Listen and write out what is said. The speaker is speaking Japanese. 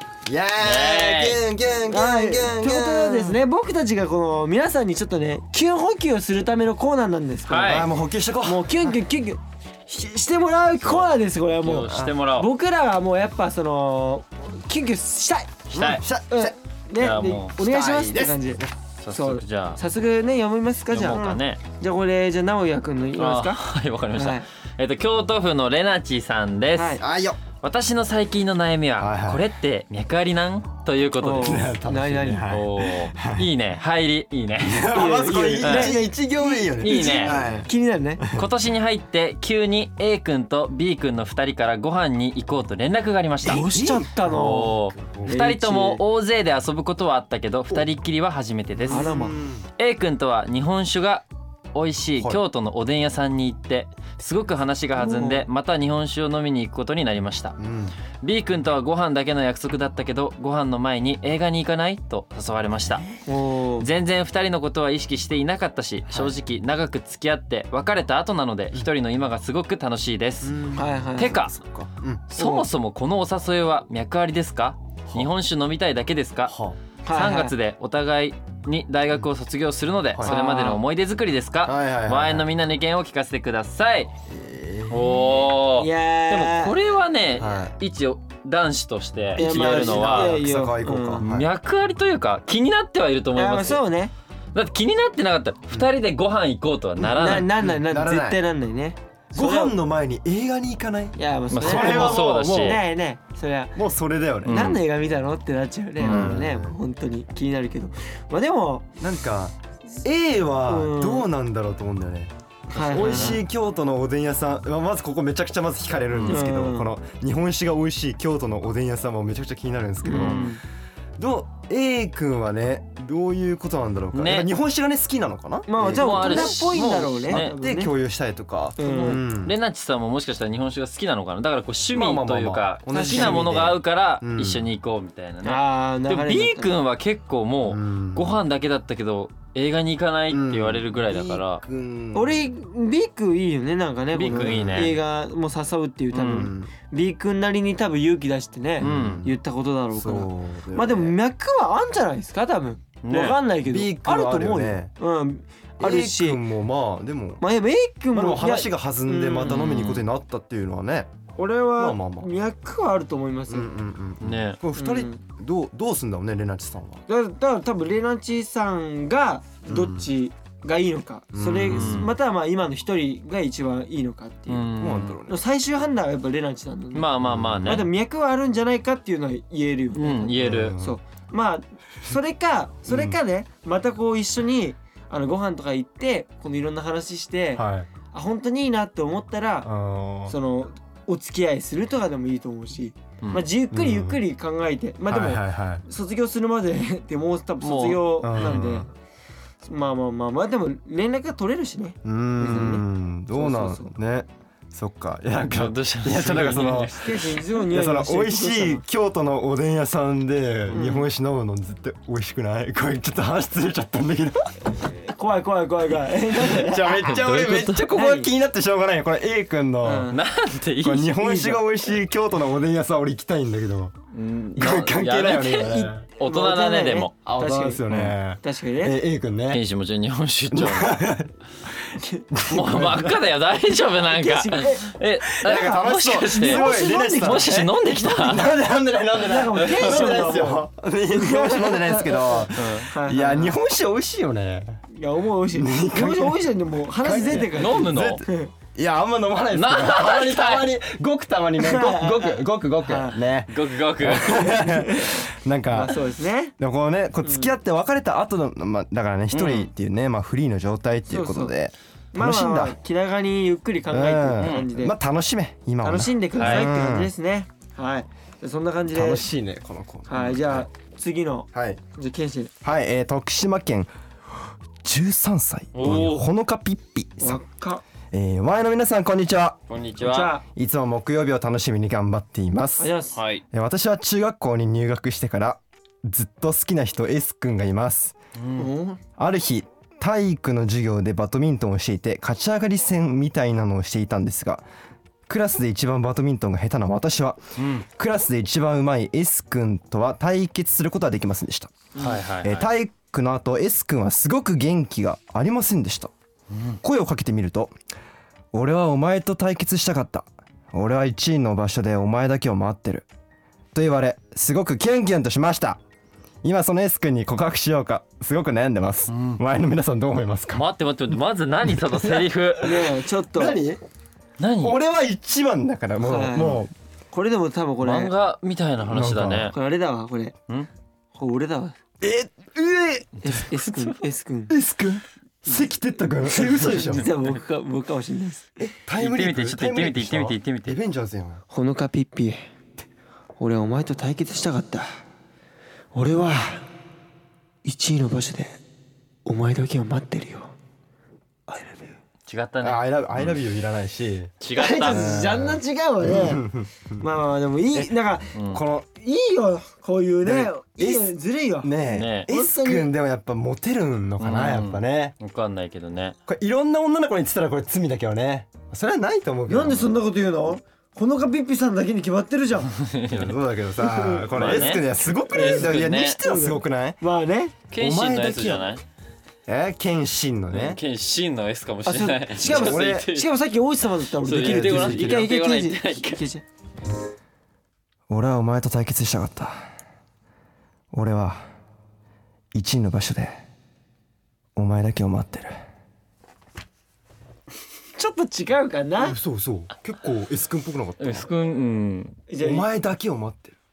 イエーイギュンギュンギはュい、ンとギいュンうギこュンとでですね僕たちがこの皆さんにちょっとねキュン補給をするためのコーナーなんですけど、はいあーもう補給しとこうもうキュンキュンキュンキュンししてもらうコーナーですこれはも今う日してもらおう僕らはもうやっぱそのキュンキュンしたい、したいしゃうんしゃねじゃあでもうお願いしますしいったでてす感じ早そう速じゃあ早速ね読みますかじゃ読もうあ、かねじゃあこれじゃあ直哉くんの言いまあすー かはいわかりましはたいえっと京都府のレナチさんですはいあいよ私の最近の悩みはいははいこれって脈ありなんということですね楽しいねなになにはいおーいいね入りいい ねまずこれいい一よ行一行目いいよねいいねはい気になるね今年に入って急に A 君と B 君の2人からご飯に行こうと連絡がありましたどうしちゃったのお2人とも大勢で遊ぶことはあったけど2人っきりは初めてですあらまうん A 君とは日本酒が美味しいはい京都のおでん屋さんに行ってすごく話が弾んでまた日本酒を飲みに行くことになりましたうん、 B 君とはご飯だけの約束だったけどご飯の前に映画に行かないと誘われましたおー全然2人のことは意識していなかったし正直長く付き合って別れた後なので一人の今がすごく楽しいですはいはいてかそっかうんそもそもこのお誘いは脈ありですか日本酒飲みたいだけですかははいはい3月でお互いに大学を卒業するのではいそれまでの思い出作りですあはいはいはいかはいワインのみんなの意見を聞かせてくださいえーおおいでもやーこれはねは一男子としていややるのまあはやいや草川行こうか、うはい脈ありというか気になってはいると思いあままあすよそうねだって気になってなかったら2人でご飯行こうとはならないんないなんならなないい絶対なんないねご飯の前に映画に行かないいやもうまあそれもそうだしもねえねえそりゃもうそれだよね、うん何の映画見たのってなっちゃうね、うんもうね本当に気になるけどまあでも、なんか A はどうなんだろうと思うんだよね、はいはい美味しいい京都のおでん屋さんまあまずここめちゃくちゃまず惹かれるんですけど、うんこの日本酒が美味しい京都のおでん屋さんもめちゃくちゃ気になるんですけど、うんどう A 君はねどういうことなんだろうか、ねやっぱ日本酒がね好きなのかなまあじゃあもうあ大る人っしぽいんだろうねもうね多分で共有したいとか、うんうんレナチさんももしかしたら日本酒が好きなのかなだからこう趣まあまあま味とあいまうあか同好じきなものが合うからうん一緒に行こうみたいなねああ流でれもにな B った君は結構もうんうご飯だけだったけど映画に行かないって言われるぐらいだから、 B 君俺 B 君いいよねなんかね B 君このいいね映画も誘うっていう多分、ううん B 君なりに多分勇気出してね、うん言ったことだろうかそうらだよねまあでも脈はあんじゃないですか多分、ねわかんないけど B 君あるはとある思ようよ、ねうんある A し君もまあでも、まあでも A 君まあ、でもも話が弾んでうんまた飲みに行くことになったっていうのはね、俺はまあまあまあ脈はあると思いますうんよ、うんうん、ねこれ二う人どうどうすんだろうねレナチさんは。だだから多分レナチさんがどっちがいいのか、うんそれうんまたはまあ今の一人が一番いいのかっていうう、どうんなんだろうね。最終判断はやっぱレナチなんだね、まあまあまあね、まあでも脈はあるんじゃないかっていうのは言えるよね、うん言える、うんそうまあそれかそれかね、またこう一緒にあのご飯とか行ってこのいろんな話して、はい。あ本当にいいなって思ったら、あそのお付き合いするとかでもいいと思うし、うんまあじっくりゆっくり考えて、まあでも、はいはいはい卒業するまで でもう多分卒業なんで、うんまあまあまあまあでも連絡が取れるしねうーんどうなそうそうのね。そっかいやなんかどうしたいやちょっとなんかそのいやその美味しい京都のおでん屋さんでん日本酒飲むの絶対美味しくない。これちょっと話ずれちゃったんだけど。 怖い怖い怖い怖いなんでじゃあめっちゃ俺どうめいうっことちゃここが気になってしょうがないよ。これ A 君うんの。なんていいこれ日本酒が美味しい京都のおでん屋さん俺行きたいんだけどうんこれ関係ないよねやめて大人だねでもまあ大確人だねか確かでにすよね、確かにえね A 君ね天使もじゃあ日本酒 行っちゃうもう真っ赤だよ大丈夫なんかえなんか楽しそうもしかしてすごい日本酒飲んできたもしかして飲んできなたんでなんでないなんでなんかもうテンションだもん日本酒飲んでないですけど、はいはいいはやい日本酒美味しいよねいや思う美味しい日本酒美味しいでもう話出て から飲むのうんいやあんま飲まないですけどなんだたまにたまにごくたまにねはいごくごくごくごはくねご くごくなんまかあそうですねでもこのねこう付き合って別れた後の、まあ、だからね一人っていうね、まあ、フリーの状態っていうことでまあ楽しいんまだ、あ気長にゆっくり考えていく感じうんでまあ楽しめ今はな楽しんでくださいって感じですねはいじゃあそんな感じで楽しいねこの子はいじゃあ次のはいじゃあケンシンはい、えー、徳島県13歳おーほのかぴっぴさ輪んっ、かえー、前の皆さんこんにちはこんにちじゃはあいつも木曜日を楽しみに頑張っていまあすりがとうございますはいえー私は中学校に入学してからずっと好きな人 S 君がいますうんある日体育の授業でバドミントンをしていて勝ち上がり戦みたいなのをしていたんですがクラスで一番バドミントンが下手な私はうんクラスで一番うまい S 君とは対決することはできませんでしたはいはいえー体育の後 S 君はすごく元気がありませんでした、声をかけてみると「俺はお前と対決したかった俺は1位の場所でお前だけを待ってる」と言われすごくキュンキュンとしました今その S 君に告白しようかすごく悩んでます、前の皆さんどう思いますか待って待って待ってまず何そのセリ フねえちょっと何俺は一番だからもう、はいもこれでも多分これ漫画みたいな話だなねんこれあれだわこれんこれ俺だわうええ S, S 君 S 君 S 君関哲太君え 嘘でしょ実は僕か僕かもしれないですタ行ってみてちょっと行ってみて行ってみて行ってみてリベンジャーズやんほのかピッピ俺はお前と対決したかった俺は1位の場所でお前だけを待ってるよ I love 違ったねあ I love, I love you いらないし、違ちょっったとジャンル違うわねまあまあまあでもいいなんかこのいいよこういうねねいいよずるいよねえねえ S 君でもやっぱモテるのかな、うんやっぱねわかんないけどねこれいろんな女の子に言ってたらこれ罪だけどねそれはないと思うけどなんでそんなこと言うのほのかピッピさんだけに決まってるじゃんそうだけど さこまあれね S 君いやすごくないですよ S い君やねにしてはすごくないまあね謙信のやつじゃないえ謙信のね謙信の S かもあしそれなういしかも俺俺しかもさっき王子様だったら俺そうでき言っるてごらんいけいけ言いけってごらんいけいけいけ俺はお前と対決したかった俺は1位の場所でお前だけを待ってるちょっと違うかなそうそう結構 S 君っぽくなかっ S 君うんじゃあお前だけを待ってる